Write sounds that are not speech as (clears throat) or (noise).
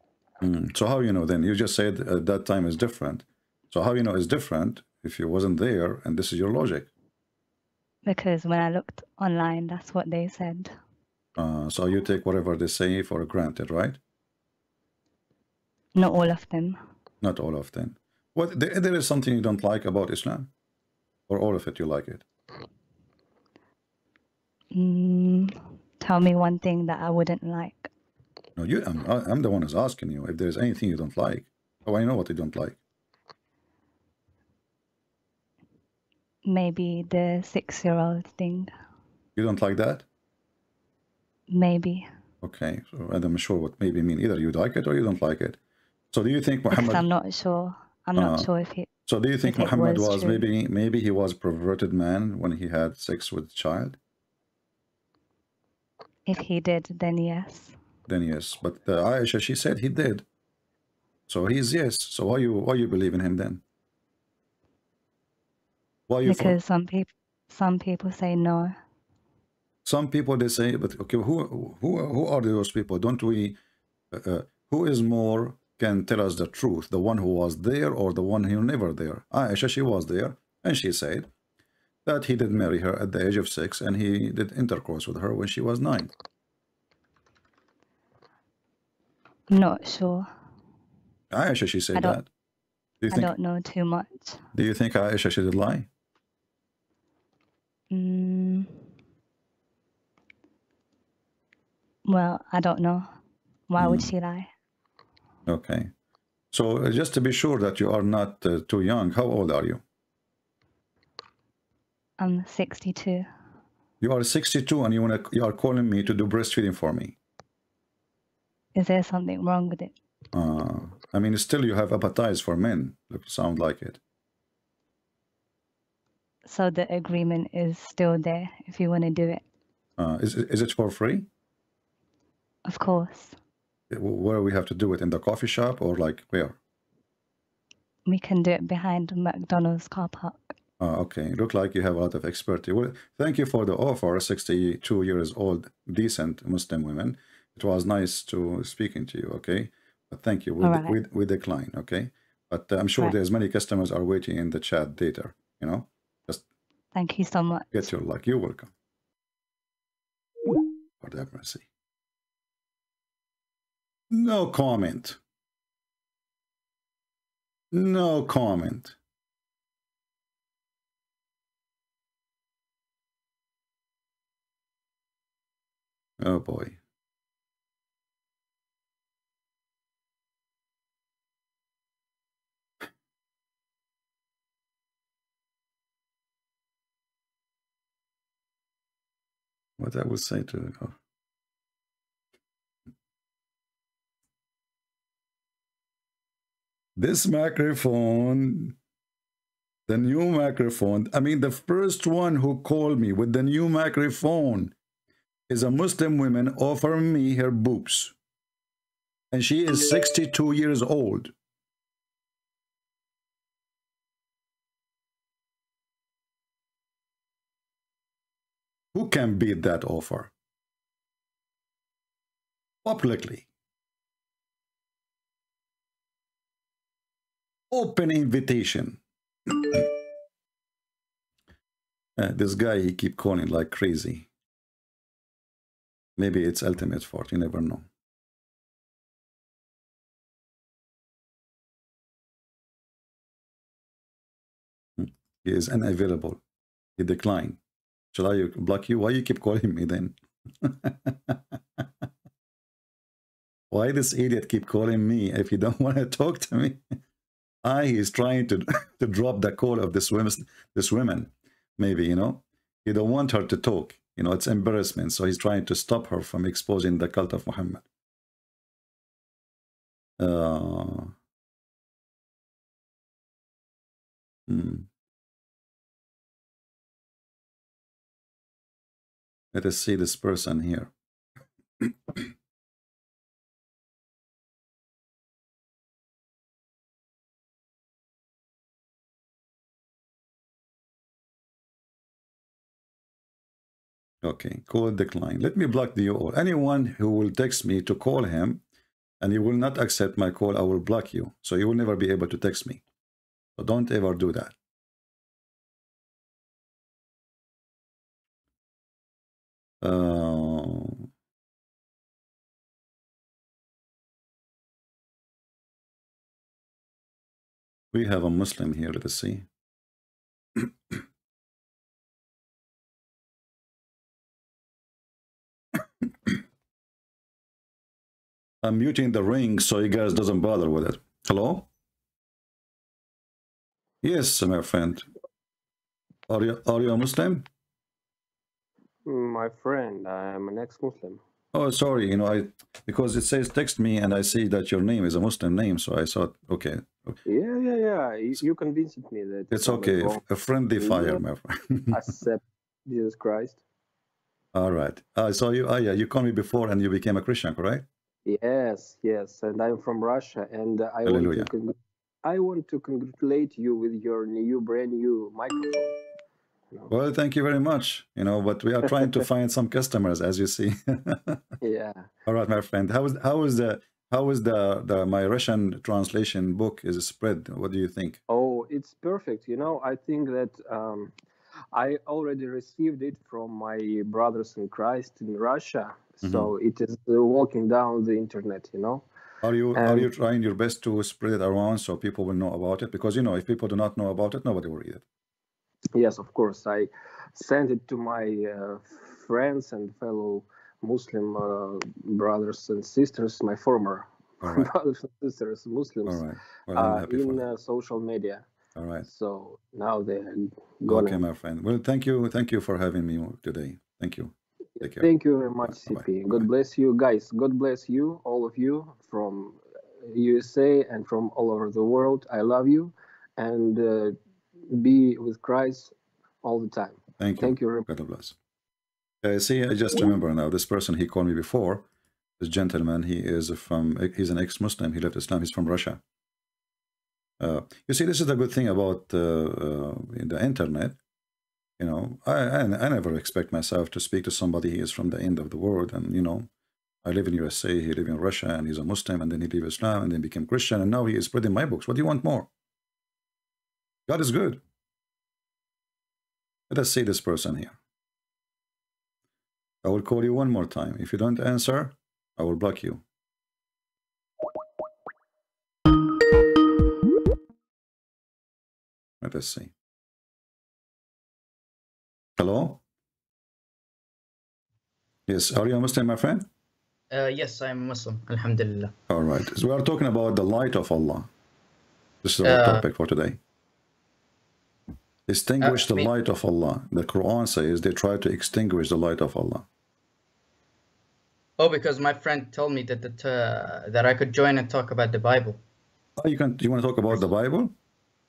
Mm, So how you know then? You just said at that time is different. So how you know it's different if you wasn't there and this is your logic? Because when I looked online, that's what they said. Uh, so you take whatever they say for granted, right? Not all of them. Not all of them. What there, there is something you don't like about Islam, or all of it you like it? Mm, tell me one thing that I wouldn't like. No, you. I'm, I'm the one who's asking you if there's anything you don't like. Oh, I know what you don't like. Maybe the six-year-old thing. You don't like that? Maybe. Okay, so and I'm sure what maybe mean either you like it or you don't like it. So do you think Because Muhammad? I'm not sure. I'm not Uh, sure if he. So do you think Muhammad was was, maybe maybe he was a perverted man when he had sex with a child? If he did, then yes. Then yes, but uh, Aisha she said he did. So he's yes. So why you why you believe in him then? Why you Because some people, some people say no. Some people they say, but okay, who who who are those people? Don't we? Uh, uh, who is more can tell us the truth? The one who was there or the one who never there? Aisha she was there, and she said that he did marry her at the age of six, and he did intercourse with her when she was nine. Not sure. Aisha she said that. Do you I don't know too much. Do you think Aisha she did lie? Mm. Well, I don't know. Why would Mm. she lie? Okay. So uh, just to be sure that you are not uh, too young, how old are you? I'm 62. You are 62 and you wanna you are calling me to do breastfeeding for me. Is there something wrong with it? Uh, I mean, still you have appetites for men. Look, sound like it. So the agreement is still there if you want to do it. Uh, is it- is it for free? Of course. Uh, Where we have to do it in the coffee shop or like where? We can do it behind McDonald's car park. Uh, okay, look like you have a lot of expertise. Well, thank you for the offer. 62 years old, decent Muslim women. It was nice to speaking to you. Okay, but thank you. We, right. we, we decline. Okay, but uh, I'm sure Right. there's many customers are waiting in the chat later. You know, just Thank you so much. get your luck. You're welcome. Lord have mercy. No comment. No comment. Oh boy. What I would say to oh. This microphone, the new microphone, I mean, the first one who called me with the new microphone is a Muslim woman offering me her boobs. And she is 62 years old. Who can beat that offer? Publicly. Open invitation. Uh, this guy, he keep calling like crazy. Maybe it's ultimate fort. You never know. Hmm. He is unavailable. He declined. Shall I block you? Why you keep calling me then? (laughs) Why this idiot keep calling me if you don't (laughs) want to talk to me? I is trying to (laughs) to drop the call of this woman. This woman, maybe you know, He don't want her to talk. You know, it's embarrassment. So he's trying to stop her from exposing the cult of Muhammad. Uh, hmm. Let us see this person here. (clears throat) Okay, call decline. Let me block you all. Anyone who will text me to call him and you will not accept my call, I will block you. So you will never be able to text me. So don't ever do that. Uh, we have a Muslim here. Let us see. I'm muting the ring so you guys doesn't bother with it. Hello? Yes, my friend. Are you are you a Muslim? My friend, I'm an ex-Muslim. Oh, sorry. You know, I because it says text me and I see that your name is a Muslim name, so I thought, okay, Yeah, yeah, yeah. You, you convinced me that it's okay. A friendly fire, my friend. (laughs) Accept Jesus Christ. All right. Uh, I saw you. Oh, yeah. You called me before and you became a Christian, correct? Yes, yes. And I'm from Russia, and I want to con- I want to congratulate you with your new, brand new microphone. Well, thank you very much. You know, but we are trying to find some customers, as you see. (laughs) Yeah. All right, my friend. How is how is the how is the the my Russian translation book is spread? What do you think? Oh, it's perfect. You know, I think that um, I already received it from my brothers in Christ in Russia. So it is uh, walking down the internet, you know. Are you are you trying your best to spread it around so people will know about it? Because you know, if people do not know about it, nobody will read it. Yes, of course. I sent it to my uh, friends and fellow Muslim uh, brothers and sisters, my former (laughs) right. brothers and sisters, Muslims, right. Well, uh, in uh, social media. All right. So now they're gonna. Okay, my friend. Well, thank you, thank you for having me today. Thank you. Take care. Thank you very much, CP. God bless you, guys. God bless you, all of you from USA and from all over the world. I love you, and uh, be with Christ all the time. Thank you. Thank you. very- God bless. Uh, see, I just remember now. This person he called me before, this gentleman, he is from. He's an ex-Muslim. He left Islam. He's from Russia. Uh, you see, this is the good thing about uh, uh, the internet. You know, I, I I never expect myself to speak to somebody who is from the end of the world, and you know, I live in USA, he live in Russia, and he's a Muslim, and then he leave Islam, and then became Christian, and now he is spreading my books. What do you want more? God is good. Let us see this person here. I will call you one more time. If you don't answer, I will block you. Let us see. Hello? Yes, are you a Muslim, my friend? Uh, yes, I'm Muslim. Alhamdulillah. All right. So we are talking about the light of Allah. This is our Uh, topic for today. Extinguish Uh, the light of Allah. The Quran says they try to extinguish the light of Allah. Oh, because my friend told me that that, uh, that I could join and talk about the Bible. Oh, you can. You want to talk about the Bible?